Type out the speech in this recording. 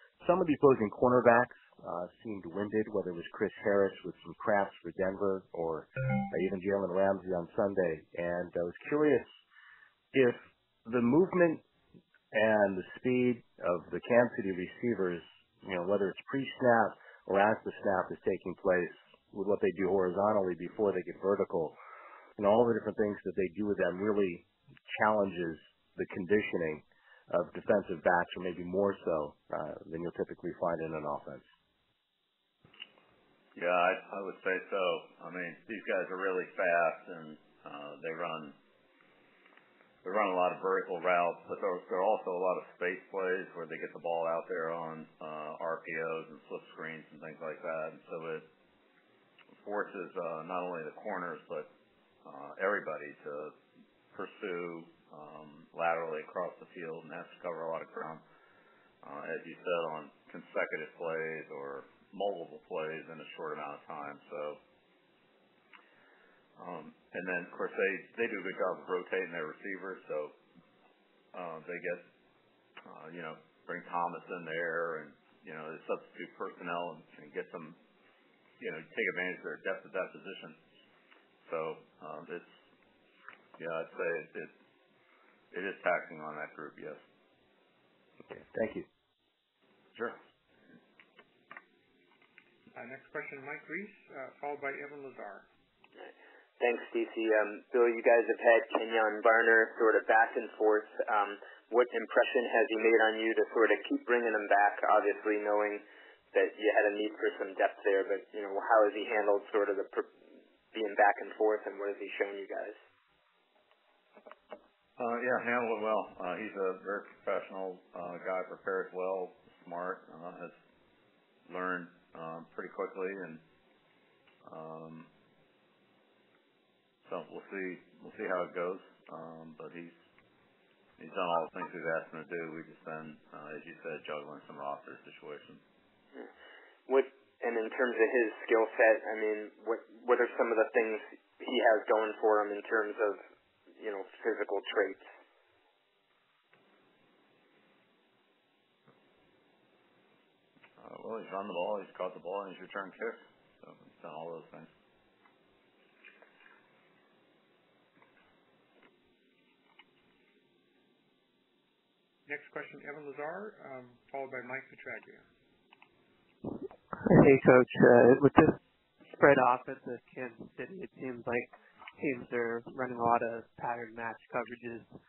some of the opposing cornerbacks uh, seemed winded, whether it was Chris Harris with some cramps for Denver or uh, even Jalen Ramsey on Sunday. And I was curious if the movement and the speed of the Kansas City receivers, you know, whether it's pre-snap or as the snap is taking place with what they do horizontally before they get vertical, and all the different things that they do with them really challenges the conditioning of defensive backs or maybe more so uh, than you'll typically find in an offense. Yeah, I would say so. I mean, these guys are really fast, and uh, they run they run a lot of vertical routes, but there are also a lot of space plays where they get the ball out there on uh, RPOs and flip screens and things like that. And so it forces not only the corners but everybody to pursue um, laterally across the field and have to cover a lot of ground, uh, as you said, on consecutive plays or multiple plays in a short amount of time. So um and then of course, they do a good job of rotating their receivers. So uh, they get, uh, you know, bring Thomas in there and you know, they substitute personnel and get them to take advantage of their depth at that position. Um, I'd say it is taxing on that group, yes. Okay. Thank you. Sure. Uh, next question, Mike Reiss, uh, followed by Evan Lazar. Thanks, DC. Um, Bill, you guys have had Kenjon Barner sort of back and forth. Um, what impression has he made on you to sort of keep bringing him back, obviously knowing that you had a need for some depth there? But you know, how has he handled sort of the being back and forth, and what has he shown you guys? Uh, yeah, handled it well. Uh, he's a very professional uh, guy, prepares well, smart, has learned um, pretty quickly. And um so we'll see we'll see how it goes. Um but he's he's done all the things we've asked him to do. We've just been, as you said, juggling some roster situations. Hmm. What and in terms of his skill set, I mean, what what are some of the things he has going for him in terms of physical traits? Uh, Well, he's run the ball, he's caught the ball, and he's returned kicks. So he's done all those things. Next question, Evan Lazar, followed by Mike Petraglia. Hey, Coach. Uh, With this spread offense at Kansas City, it seems like teams are running a lot of pattern match coverages